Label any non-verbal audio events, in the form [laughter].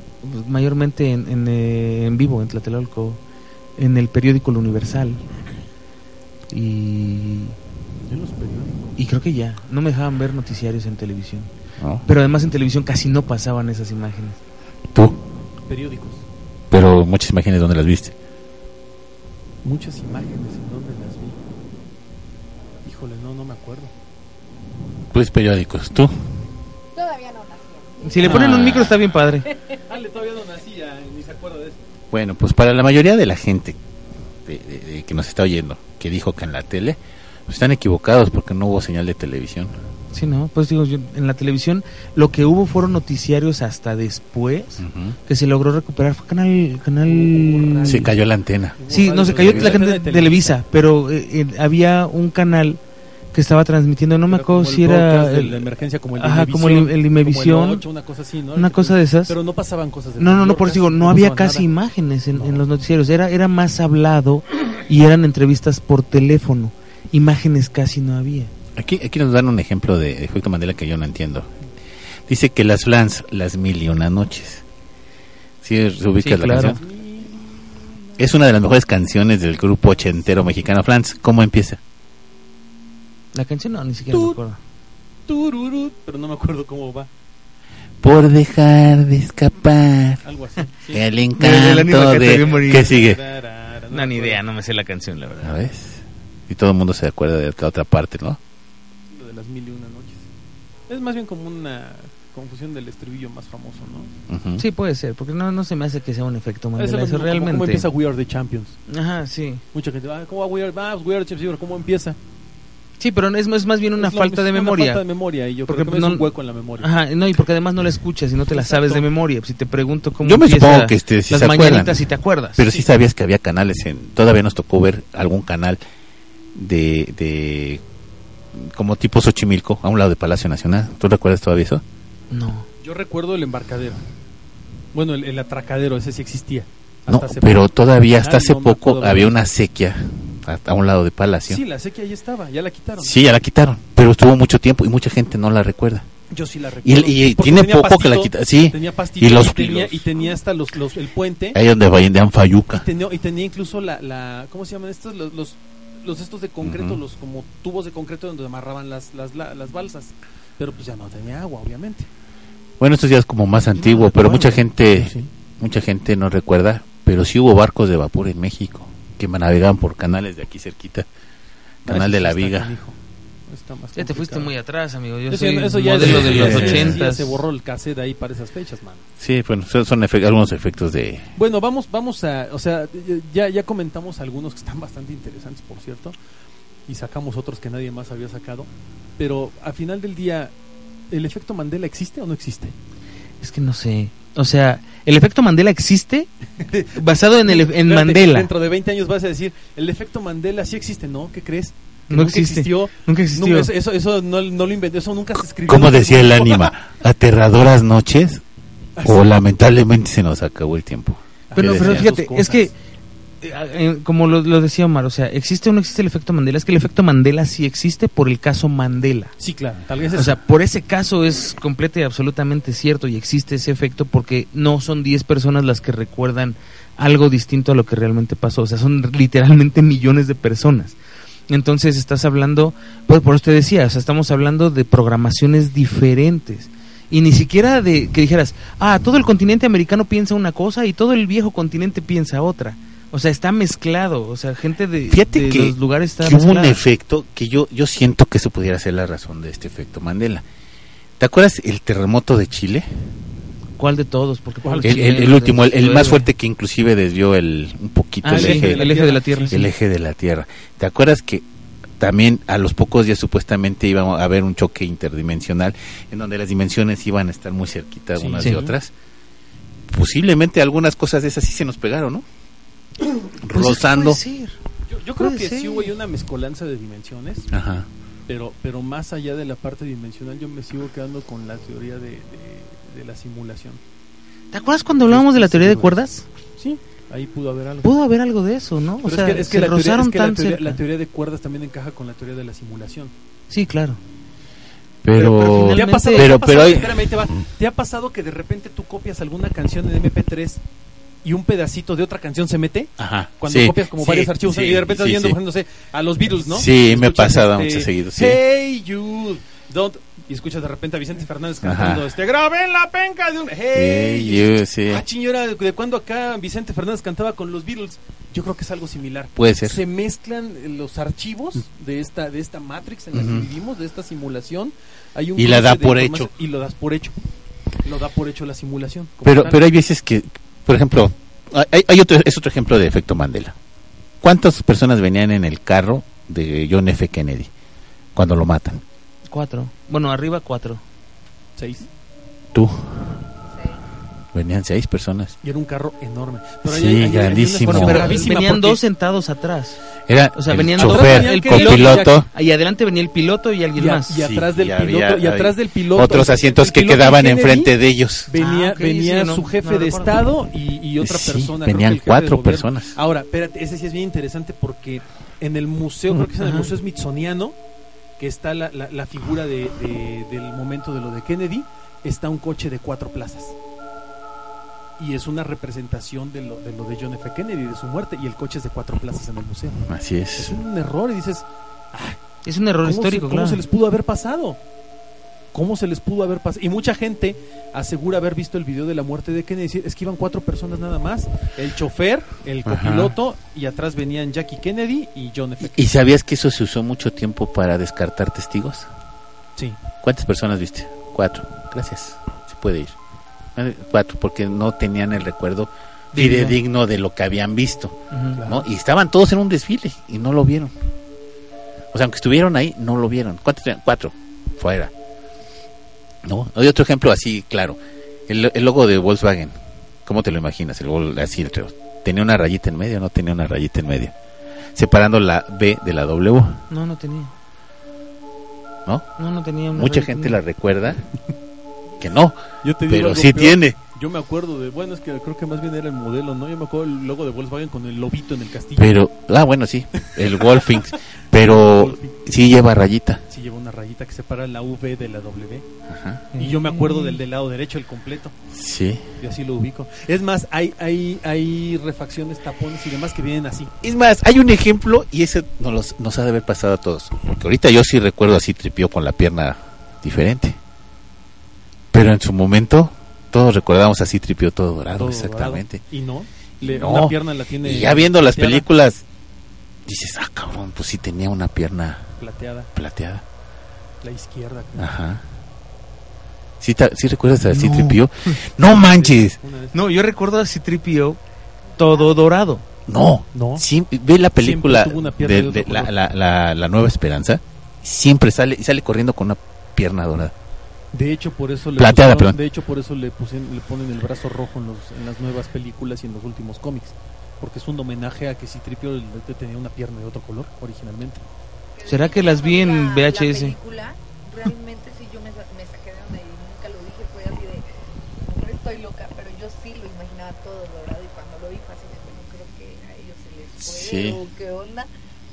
Pues, mayormente en, en, eh, en vivo, en Tlatelolco, en el periódico El Universal. Y, En los periódicos. y creo que ya, no me dejaban ver noticiarios en televisión. ¿No? Pero además en televisión casi no pasaban esas imágenes. Tú. Periódicos. Pero muchas imágenes donde las viste. Muchas imágenes, ¿en dónde las vi? Híjole, no, no me acuerdo. Pues periódicos, ¿tú? Todavía no nacía. Si le ponen Ah. un micro está bien padre. [laughs] Ale, todavía no nacía, ni se acuerda de eso. Bueno, pues para la mayoría de la gente de- de- de que nos está oyendo, que dijo que en la tele, pues están equivocados porque no hubo señal de televisión. Sí, no, pues digo, yo, en la televisión lo que hubo fueron noticiarios hasta después que se logró recuperar. Fue canal, canal. Se cayó la antena. Sí, no, se cayó la gente de Televisa, pero eh, eh, había un canal que estaba transmitiendo, no me acuerdo si era el, de emergencia como el Ajá, como el- el Imevisión. como el 8, una cosa así, ¿no? una cosa de esas. Pero no pasaban cosas de No, no, no, por eso digo, no había casi nada. imágenes en, los noticieros, era, era más hablado y eran entrevistas por teléfono. Imágenes casi no había. Aquí, aquí nos dan un ejemplo de efecto Mandela que yo no entiendo. Dice que las flans, las mil y una noches. ¿Sí se ubica Sí, la claro. canción? Es una de las mejores canciones del grupo ochentero mexicano Flans. ¿Cómo empieza? La canción no, ni siquiera me acuerdo. Tururú, pero no me acuerdo cómo va. Por dejar de escapar Algo así. sí. el encanto de... morir. ¿Qué sigue? No, ni idea, no me sé la canción, la verdad. ¿Ya ves? Y todo el mundo se acuerda de la otra parte, ¿no? Lo de las mil y una noches. Es más bien como una confusión del estribillo más famoso, ¿no? Ujú. Sí, puede ser, porque no, no se me hace que sea un efecto Es Mandela. lo Eso como- realmente. ¿Cómo empieza We Are the Champions? Ajá, sí. Mucha gente, ah, ¿cómo va We Are, ah, We Are the Champions? ¿Cómo empieza? Sí, pero es, es más bien una Es falta de es una memoria. falta de memoria y yo Porque creo que es no- un hueco en la memoria. Ajá, no, y porque además no la escuchas y no te la sabes de memoria. Si te pregunto cómo Yo me supongo que este, sí las se acuerdan. mañanitas si te acuerdas. Pero sí. sabías que había canales en... Todavía nos tocó ver algún canal de... de como tipo Xochimilco, a un lado de Palacio Nacional. ¿Tú recuerdas todavía eso? No. Yo recuerdo el embarcadero. Bueno, el, el atracadero, ese sí existía. No, Hasta hace pero poco. todavía hasta hace no poco había una sequía a, un lado de Palacio. Sí, la sequía ahí estaba, ya la quitaron. Sí, ya la quitaron, pero estuvo mucho tiempo y mucha gente no la recuerda. Yo sí la Y, recuerdo. y Porque tiene tenía poco que la pastito, quitaron. Sí, Tenía pastito Y los- tenía, y los- y tenía hasta los, los- el puente. ahí donde vendían Fayuca. Y tenía, y tenía incluso la, la ¿cómo se llaman estos? Los, los, los estos de concreto, Ujú. los como tubos de concreto donde amarraban las, las, la- las balsas. Pero pues ya no tenía agua, obviamente. Bueno, esto ya es como más antiguo, pero recuerdo. mucha gente, Sí. mucha gente no recuerda, pero sí hubo barcos de vapor en México que navegaban por canales de aquí cerquita, canal de la Viga. Ya te fuiste muy atrás, amigo. Yo Eso, soy eso ya modelo es- de sí, los sí, sí, Ya ochentas. se borró el cassette ahí para esas fechas, mano. Sí, bueno, son, son efe- algunos efectos de... Bueno, vamos, vamos a, o sea, ya, ya comentamos algunos que están bastante interesantes, por cierto, y sacamos otros que nadie más había sacado, pero al final del día, ¿el efecto Mandela existe o no existe? Es que no sé. O sea, el efecto Mandela existe [laughs] basado en, el, en Espérate, Mandela. Dentro de 20 años vas a decir, el efecto Mandela sí existe, ¿no? ¿Qué crees? Que No nunca existe. existió. Nunca existió. Nunca- eso, eso, no, no lo inventó, eso nunca se escribió. ¿Cómo decía el ánima? ¿Aterradoras noches? [laughs] O lamentablemente se nos acabó el tiempo. Pero, ¿Qué pero fíjate, es que, como lo, lo decía Omar, o sea, ¿existe o no existe el efecto Mandela? Es que el efecto Mandela sí existe por el caso Mandela. Sí, claro, tal vez O sea, por ese caso es completo y absolutamente cierto y existe ese efecto porque no son 10 personas las que recuerdan algo distinto a lo que realmente pasó. O sea, son literalmente millones de personas. Entonces estás hablando, pues por usted decía, o sea, estamos hablando de programaciones diferentes. Y ni siquiera de que dijeras, ah, todo el continente americano piensa una cosa y todo el viejo continente piensa otra. O sea, está mezclado. O sea, gente de, Fíjate de que, los lugares está que hubo un efecto que yo, yo siento que eso pudiera ser la razón de este efecto Mandela. ¿Te acuerdas el terremoto de Chile? ¿Cuál de todos? Porque ¿Cuál? El, el- el último, el, el más fuerte que inclusive desvió el, un poquito Ah, el, el, eje, eje, el eje de la Tierra. sí. el eje de la Tierra. ¿Te acuerdas que también a los pocos días supuestamente iba a haber un choque interdimensional en donde las dimensiones iban a estar muy cerquitas Sí. unas Sí. de otras? Posiblemente algunas cosas de esas sí se nos pegaron, ¿no? Pues Rozando. Yo, yo creo Puede que ser. sí hubo ahí una mezcolanza de dimensiones, Ajá. pero pero más allá de la parte dimensional, yo me sigo quedando con la teoría de, de- de la simulación. ¿Te acuerdas cuando hablábamos de la teoría de cuerdas? Sí, ahí pudo haber algo. Pudo haber algo de eso, ¿no? Pero o sea, es que, es que se la, teoría, rozaron es que la tan teoría- la teoría de cuerdas también encaja con la teoría de la simulación. Sí, claro. Pero, ¿Te ha Finalmente- pasado, pero, te ha pero pasado- hay- espérame, ahí te va. ¿Te ha pasado que de repente tú copias alguna canción en MP3 y un pedacito de otra canción se mete? Ajá. Cuando sí, copias como sí, varios archivos sí, y de repente estás viendo, por ejemplo, a los Beatles, ¿no? Sí, me pasado este, mucho seguido. Hey, you, don't... y escuchas de repente a Vicente Fernández Ajá. cantando este graben la penca de un hey, Hey, you, sí. ah chiñora de cuando acá Vicente Fernández cantaba con los Beatles yo creo que es algo similar Puede ser. se mezclan eh, los archivos de esta de esta Matrix en la que vivimos de esta simulación hay un Y la da por hecho. y lo das por hecho lo da por hecho la simulación Pero, tal. pero hay veces que, por ejemplo, hay, hay otro, es otro ejemplo de efecto Mandela. ¿Cuántas personas venían en el carro de John F. Kennedy cuando lo matan? Cuatro. Bueno, arriba cuatro. Seis. Tú. Venían seis personas. y era un carro enorme pero Sí, hay- hay- grandísimo. pero venían porque- dos sentados atrás. Era O sea, el venían chofer, dos, el copiloto, Ahí adelante venía el piloto y alguien y, a- más. y atrás Sí, del y piloto había- y atrás del piloto otros asientos que quedaban Kennedy enfrente de ellos. venía Ah, venía sí, su no jefe de estado y, y otra Sí, persona venían cuatro personas. ahora espérate ese sí es bien interesante porque en el museo creo que es en el museo smithsoniano que está la, la- la figura de, de- del momento de lo de Kennedy está un coche de cuatro plazas y es una representación de lo, de lo de John F. Kennedy de su muerte y el coche es de cuatro plazas en el museo Así es es. un error y dices Es un error ¿Cómo, histórico, se, cómo claro. se les pudo haber pasado? ¿Cómo se les pudo haber pasado? Y mucha gente asegura haber visto el video de la muerte de Kennedy. Decir, Es que iban cuatro personas nada más. El chofer, el Ajá. copiloto y atrás venían Jackie Kennedy y John F. ¿Y sabías que eso se usó mucho tiempo para descartar testigos? Sí. ¿Cuántas personas viste? Cuatro. Gracias. Se puede ir. Cuatro, porque no tenían el recuerdo Digno. fidedigno de lo que habían visto. ¿no? Y estaban todos en un desfile y no lo vieron. O sea, aunque estuvieron ahí, no lo vieron. ¿Cuántos? Cuatro. Fuera. ¿No? Hay otro ejemplo así, claro. El, el logo de Volkswagen. ¿Cómo te lo imaginas? El así, el. ¿Tenía una rayita en medio o no tenía una rayita en medio? Separando la B de la W, No, no tenía. ¿no? No, no tenía. Mucha gente la recuerda que no, Yo te digo pero sí peor. tiene. Yo me acuerdo de. Bueno, es que creo que más bien era el modelo, ¿no? Yo me acuerdo el logo de Volkswagen con el lobito en el castillo. Pero, ah, bueno, sí, el Wolfing, [laughs] pero sí lleva rayita. Sí, lleva una rayita que separa la V de la W. Ajá. Y yo me acuerdo del del lado derecho, el completo. Sí. Y así lo ubico. Es más, hay, hay, hay refacciones, tapones y demás que vienen así. Es más, hay un ejemplo y ese nos, los- nos ha de haber pasado a todos. Porque ahorita yo sí recuerdo así tripió con la pierna diferente. Pero en su momento todos recordamos así tripió todo dorado, todo exactamente. dorado. Y no, le- No. una pierna la tiene. Y ya viendo las plateada, películas dices, ah, cabrón, pues sí tenía una pierna Plateada, plateada. la izquierda. creo. Ajá. ¿Sí, ta- sí recuerdas a No. tripió? [laughs] No manches. No, yo recuerdo a C-3PO todo dorado. No. No. Siempre- ve la película de, de otro de la, la, la- la Nueva Esperanza. Siempre sale y sale corriendo con una pierna dorada. De hecho, por eso le Plateada, pusieron- perdón. de hecho por eso le pusieron, le ponen el brazo rojo en, los, en las nuevas películas y en los últimos cómics, porque es un homenaje a que Citripio tenía una pierna de otro color originalmente. ¿Será que las vi en VHS? La película, realmente sí yo me, me saqué de y nunca lo dije, fue así de, no estoy loca, pero yo sí lo imaginaba todo dorado y cuando lo vi fue así de, bueno, creo que a ellos se les fue Sí. o qué onda,